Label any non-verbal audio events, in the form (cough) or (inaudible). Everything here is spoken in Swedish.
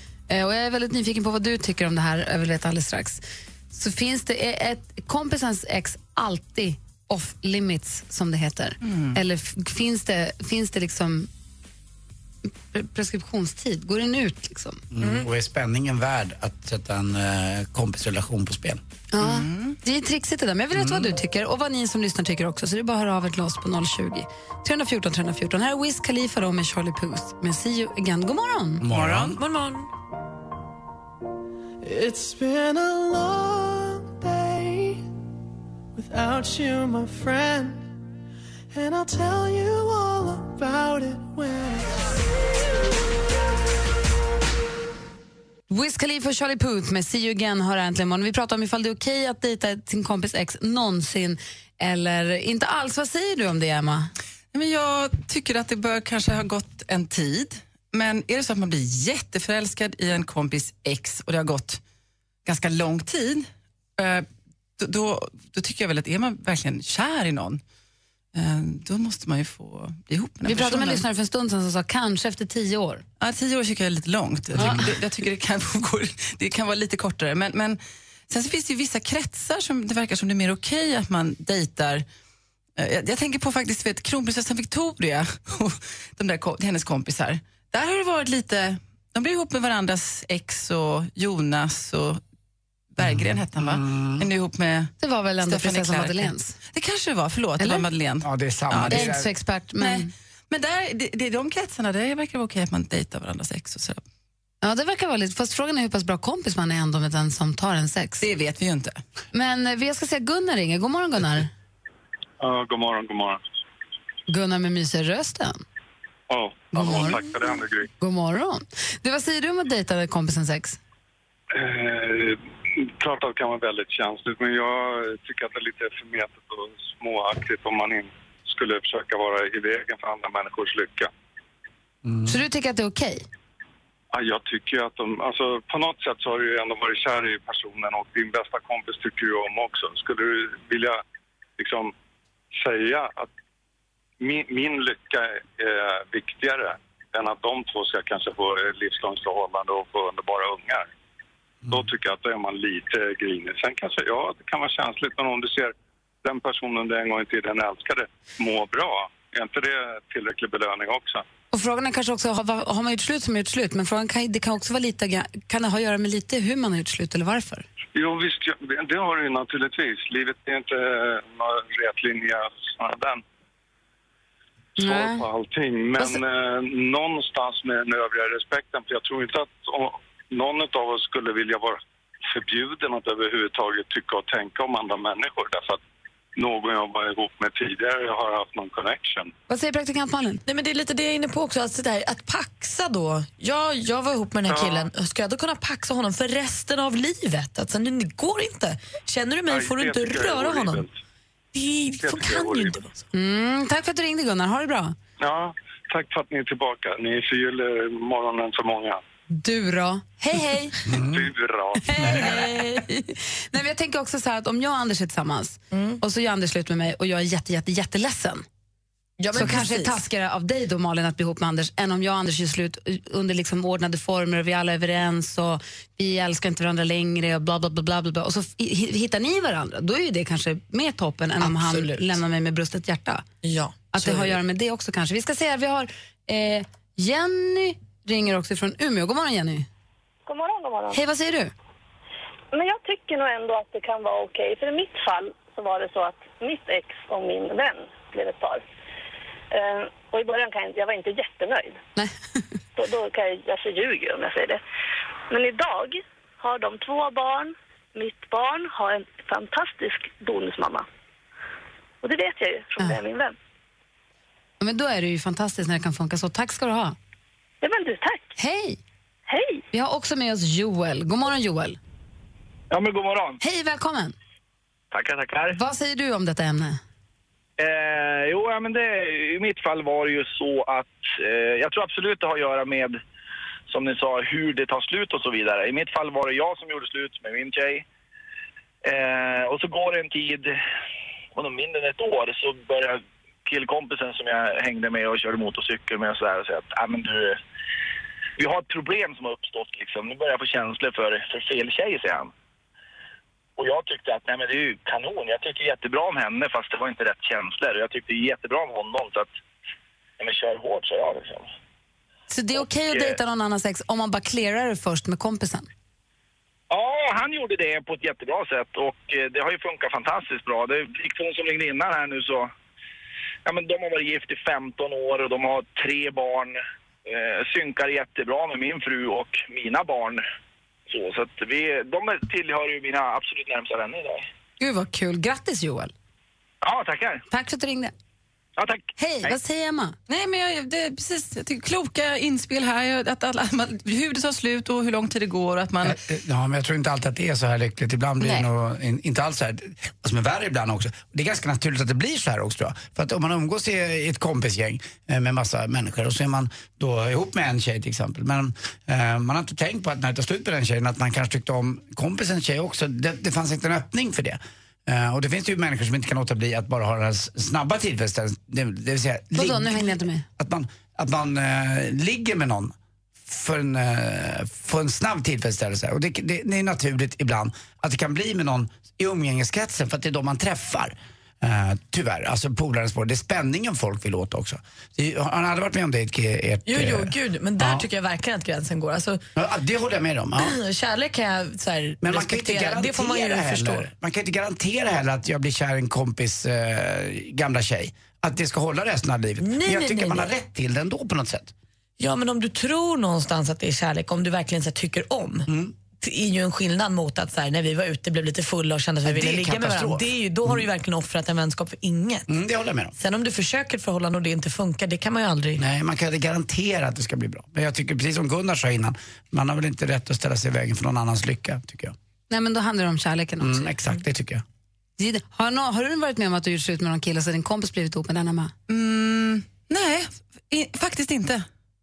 Eh, och jag är väldigt nyfiken på vad du tycker om det här, jag vill veta alldeles strax. Så finns det, är ett kompisens ex alltid off limits, som det heter? Eller f- finns det, finns det liksom pre- preskriptionstid? Går den ut liksom? Mm. Och är spänningen värd att sätta en eh, kompisrelation på spel? Ja, det är trixigt det där. Men jag vill veta vad du tycker och vad ni som lyssnar tycker också. Så det är bara att höra av er till oss på 020 314 314. Här är Wiz Khalifa då med Charlie Puth med See you again. God morgon! Morgon. God morgon. Without you, my friend. And I'll tell you all about it when Wiz Khalifa och Charlie Puth med See you again hör äntligen imorgon. Vi pratar om ifall det är okej att dejta sin kompis ex någonsin eller inte alls. Vad säger du om det, Emma? Nej, Men jag tycker att det bör kanske ha gått en tid. Men är det så att man blir jätteförälskad i en kompis ex och det har gått ganska lång tid, eh, då, då, då tycker jag väl att är man verkligen kär i någon, eh, då måste man ju få bli ihop med den Vi pratade med en lyssnare för en stund sedan som sa kanske efter tio år. Ja, tio år tycker jag är lite långt. Jag tycker, det, jag tycker det, kan, gå, det kan vara lite kortare. Men, men sen så finns det ju vissa kretsar som det verkar som det är mer okej att man dejtar. Eh, Jag, jag tänker på faktiskt vet, kronprinsessan Victoria (laughs) och de där, hennes kompisar. Där har det varit lite, de blev ihop med varandras ex och Jonas och Berggren hette han va? Är nu ihop med Det var väl ändå prinsessan. Madeleines? Det kanske det var, förlåt, det Eller? var Madeleine. Ja, det är samma. Ja, det är inte så expert, men... Nej. Men där, det, det är de kretsarna, där verkar det vara okej att man dejtar varandras ex och sådär. Ja, det verkar vara lite... Fast frågan är hur pass bra kompis man är ändå med den som tar en sex. Det vet vi ju inte. Men eh, jag ska säga Gunnar ringer. God morgon Gunnar. Ja, god morgon, god morgon. Gunnar med mysiga rösten. Ja, God morgon. tack för det, Gry. God morgon. Du, vad säger du om att dejta kompisens ex? Eh, klart att det kan vara väldigt känsligt, men jag tycker att det är lite förmätet och småaktigt om man inte skulle försöka vara i vägen för andra människors lycka. Så du tycker att det är okej? Ja, jag tycker ju att de, alltså på något sätt så har du ju ändå varit kär i personen och din bästa kompis tycker du om också. Skulle du vilja liksom säga att min, min lycka är viktigare än att de två ska kanske få ett livslångt förhållande och få underbara ungar? Då tycker jag att då är man lite grinig. Sen kanske, ja, det kan vara känsligt, men om du ser den personen du en gång i tiden älskade må bra, är inte det tillräcklig belöning också? Och frågan är kanske också, har, har man gjort slut som gjort slut? Men frågan kan, det kan också vara lite, kan det ha att göra med lite hur man har gjort slut eller varför? Jo, visst, det har du ju naturligtvis. Livet är inte några rätlinjiga svar på allting. Men eh, någonstans med den övriga respekten, för jag tror inte att någon av oss skulle vilja vara förbjuden att överhuvudtaget tycka och tänka om andra människor därför att någon jag var ihop med tidigare har haft någon connection. Vad säger praktikant Malin? Nej, men det är lite det jag är inne på också. Alltså där, att paxa då. Jag, jag var ihop med den här Ja. killen. Ska jag då kunna paxa honom för resten av livet? Alltså, det det går inte. Känner du mig Nej, får du inte röra honom. Det, Det kan ju inte vara så. Mm, tack för att du ringde Gunnar, ha det bra. Ja, tack för att ni är tillbaka. Ni förgyller morgonen för många. Du då? Hej hej! Du bra. hej. Nej, men jag tänker också så här att om jag och Anders är tillsammans och så gör Anders slut med mig och jag är jätte, jätte, jätteledsen Ja, så men kanske det är precis. taskigare av dig då Malin att bli ihop med Anders än om jag och Anders gör slut under liksom ordnade former och vi alla är överens och vi älskar inte varandra längre och bla bla bla bla, bla, bla. och så hi- hittar ni varandra. Då är ju det kanske mer toppen än om han Absolut. lämnar mig med brustet hjärta. Ja, Att det har att göra med det också kanske. Vi ska se här, vi har eh, Jenny ringer också från Umeå. God morgon Jenny. God morgon, god morgon. Hej, vad säger du? Men jag tycker nog ändå att det kan vara okej. För i mitt fall så var det så att mitt ex och min vän blev ett par. Eh, och i början kan jag, jag var inte jättenöjd. Nej. (laughs) Då, då kan jag, jag förljuger om jag säger det. Men idag har de två barn. Mitt barn har en fantastisk bonusmamma. Och det vet jag ju, från det är min vän. Ja, men då är det ju fantastiskt när det kan funka så. Tack ska du ha. Ja men du, tack. Hej! Hej! Vi har också med oss Joel. God morgon Joel. Ja, men god morgon. Hej, välkommen. Tackar, tackar. Vad säger du om detta ämne? Eh, jo, ja, men det, i mitt fall var det ju så att eh, jag tror absolut det har att göra med, som ni sa, hur det tar slut och så vidare. I mitt fall var det jag som gjorde slut med min tjej. Eh, och så går det en tid, och mindre än ett år, så börjar killkompisen som jag hängde med och körde motorcykel med och sådär och säga att, ah, men du, vi har ett problem som har uppstått liksom. Nu börjar jag få känslor för, för fel tjej, säger han. Och jag tyckte att nej, men det är ju kanon. Jag tyckte jättebra om henne fast det var inte rätt känslor. Jag tyckte jättebra om honom så att, nej men kör hårt sa jag liksom. Så det är okej att eh, dejta någon annan sex om man bara clearar det först med kompisen? Ja, han gjorde det på ett jättebra sätt och eh, det har ju funkat fantastiskt bra. Det hon som ringde innan här nu så, ja men de har varit gift i 15 år och de har tre barn. Eh, synkar jättebra med min fru och mina barn. Så, så att vi, de tillhör ju mina absolut närmsta vänner idag. Gud vad kul. Grattis Joel. Ja, tackar. Tack för att du ringde. Ja, tack. Hej, vad säger Emma? Nej, men jag, det är precis, jag tycker kloka inspel här. Att alla, man, hur det tar slut och hur lång tid det går. och Att man, Ja, men jag tror inte alltid att det är så här lyckligt. Ibland blir det Nej. nog in, inte alls så här. Vad som är värre ibland också. Det är ganska naturligt att det blir så här också tror jag. För att om man umgås i i ett kompisgäng eh, med massa människor och så är man då ihop med en tjej till exempel. Men eh, man har inte tänkt på att när det tar slut med den tjejen att man kanske tyckte om kompisens tjej också. Det, det fanns inte en öppning för det. Eh, och det finns ju människor som inte kan låta bli att bara ha den här snabba tillfredsställelsen. Det, det vill säga, Vadå, nu hängde jag inte med. att man, att man eh, ligger med någon för en, eh, för en snabb tillfredsställelse. Och det, det, det är naturligt ibland att det kan bli med någon i umgängeskretsen för att det är de man träffar. Eh, tyvärr, alltså polarens spår. Det är spänningen folk vill åt också. Har ni aldrig varit med om det? i Ert, Jo, jo, eh, gud, men där ja. tycker jag verkligen att gränsen går. Alltså, Ja, det håller jag med om. Ja. (clears throat) Kärlek kan jag så här, Men man kan inte garantera Det får man ju förstå. heller. Man kan inte garantera heller att jag blir kär i en kompis eh, gamla tjej. Att det ska hålla resten av livet. men jag nej, tycker nej, man har nej. rätt till det ändå på något sätt. Ja, men om du tror någonstans att det är kärlek, om du verkligen så här, tycker om. Mm. Det är ju en skillnad mot att så här, när vi var ute blev lite fulla och kände att vi ville ligga med varandra. Det är ju, då har du ju verkligen offrat en vänskap för inget. Mm, det håller jag med om. Sen om du försöker ett förhållande och det inte funkar, det kan man ju aldrig. Nej, man kan inte garantera att det ska bli bra. Men jag tycker precis som Gunnar sa innan, man har väl inte rätt att ställa sig i vägen för någon annans lycka, tycker jag. Nej, men då handlar det om kärleken också. Mm, exakt, det tycker jag. Har, nå- har du varit med om att du gjort slut med någon kille så din kompis blivit ihop med den med? Mm, nej, i, faktiskt inte.